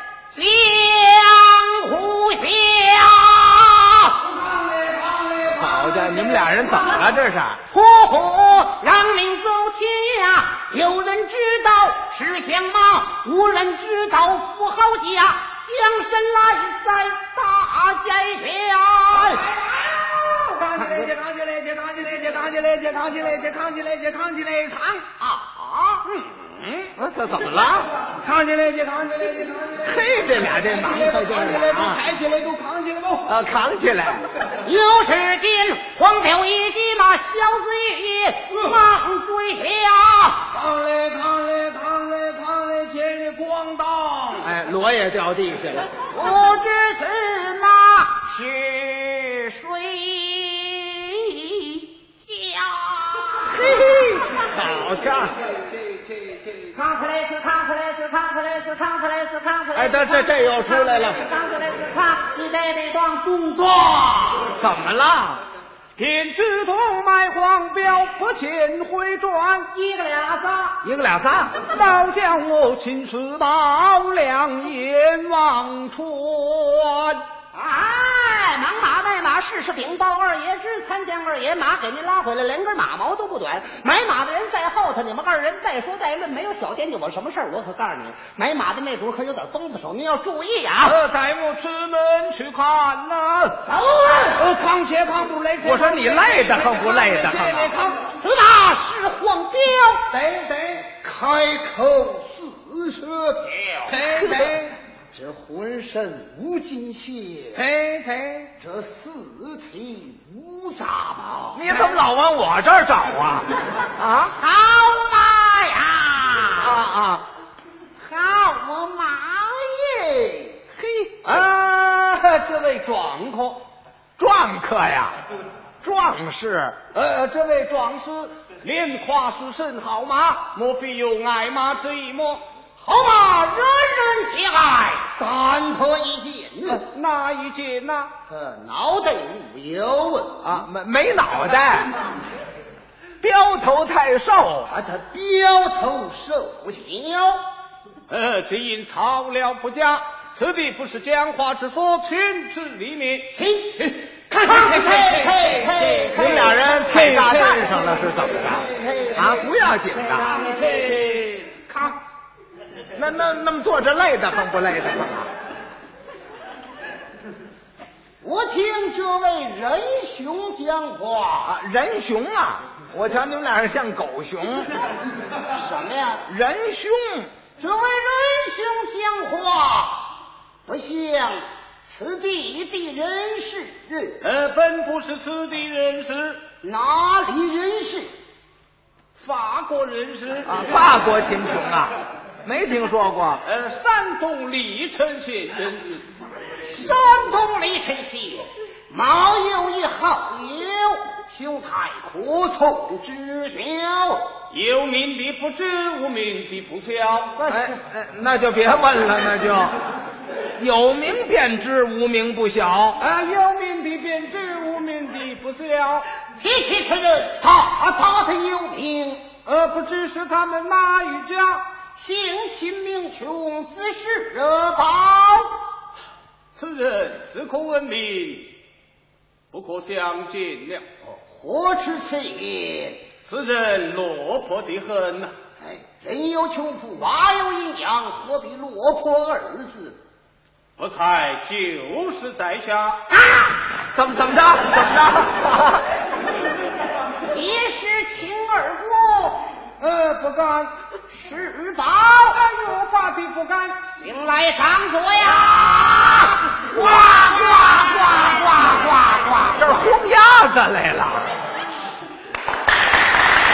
江湖下。好家伙，你们俩人怎么了？这是？火火让命走天涯，有人知道是相貌，无人知道富豪家，将身来在大街解扛起来，解扛起来，解扛起来，解扛起来，解扛起来，解扛起来，扛起来，扛！下。啊，起嗯，啊，这怎么了？来，解扛起来，解扛起来！嘿，这俩这忙扛开起这来，俩都啊抬起来，都扛起来吧！啊，扛起来！有只见黄表一骑马，小子一忙追下。扛嘞，扛嘞，扛嘞，扛嘞，接里咣当！哎，锣也掉地下了。不知此马是谁家？嘿嘿，好家伙！康克莱斯，康克莱斯，康克莱斯，康克莱斯，康克莱斯。哎，这这这又出来了，康克莱斯，康，你在这逛动作。怎么了？天之同卖黄标，不钱回转。一个俩仨，一个俩仨，刀将我秦时宝，两眼望穿。哎，忙马卖马，事事禀报二爷知，参见二爷，马给您拉回来，连根马毛都不短。买马的人在后头，你们二人再说再论，没有小点酒，我什么事儿？我可告诉你，买马的那主可有点疯子手，您要注意啊。呃，带我出门去看呐、走啊！呃，扛且扛不累，我说你累得慌不累得慌啊扛，此马是黄标，得得开口四射标。得得这浑身无筋血，得得，这四蹄无杂毛。你怎么老往我这儿找啊？啊好马呀！啊啊！好我马耶！嘿啊，这位壮客，壮客呀，壮士，呃，这位壮士，连夸是甚好马，莫非有爱马之意么？好马人人皆爱，干错一剑呃嗯那一件呐、呃，脑袋无油啊，啊，没没脑袋，标头太瘦，他他标头受小。呃，只因草料不佳，此地不是讲话之所，群之黎民。起，看看看看看你俩人踩大蛋上了是怎么着？啊，不要紧的，嘿，看，那那那么坐着累得慌不累得慌啊？我听这位仁兄讲话，啊，人熊啊，我瞧你们俩人像狗熊，什么呀？人凶，这位仁兄讲话不像此地的人士，呃，本不是此地人士，哪里人士？法国人呃士啊，法国秦琼啊，没听说过。呃，山东历城县人士，山东李晨曦，毛有一好友，兄台苦痛之休。有名的不知，无名的不晓。哎哎，那就别问了，那就有名便知，无名不晓。啊，有名的便知，无名的不晓。提起此人，他他他有名，呃，不知是他们哪一家？性情名穷，自是惹宝。此人自可闻名，不可相见了。何知此言？此人落魄的很呐、哎，人有穷苦，娃有阴阳，何必落魄二字？不才就是在下。啊！怎么怎么着？怎么着？啊一是秦二姑，呃，不敢，是宝，我发的不敢。请来上座呀！呱呱呱呱呱这儿轰鸭子来了。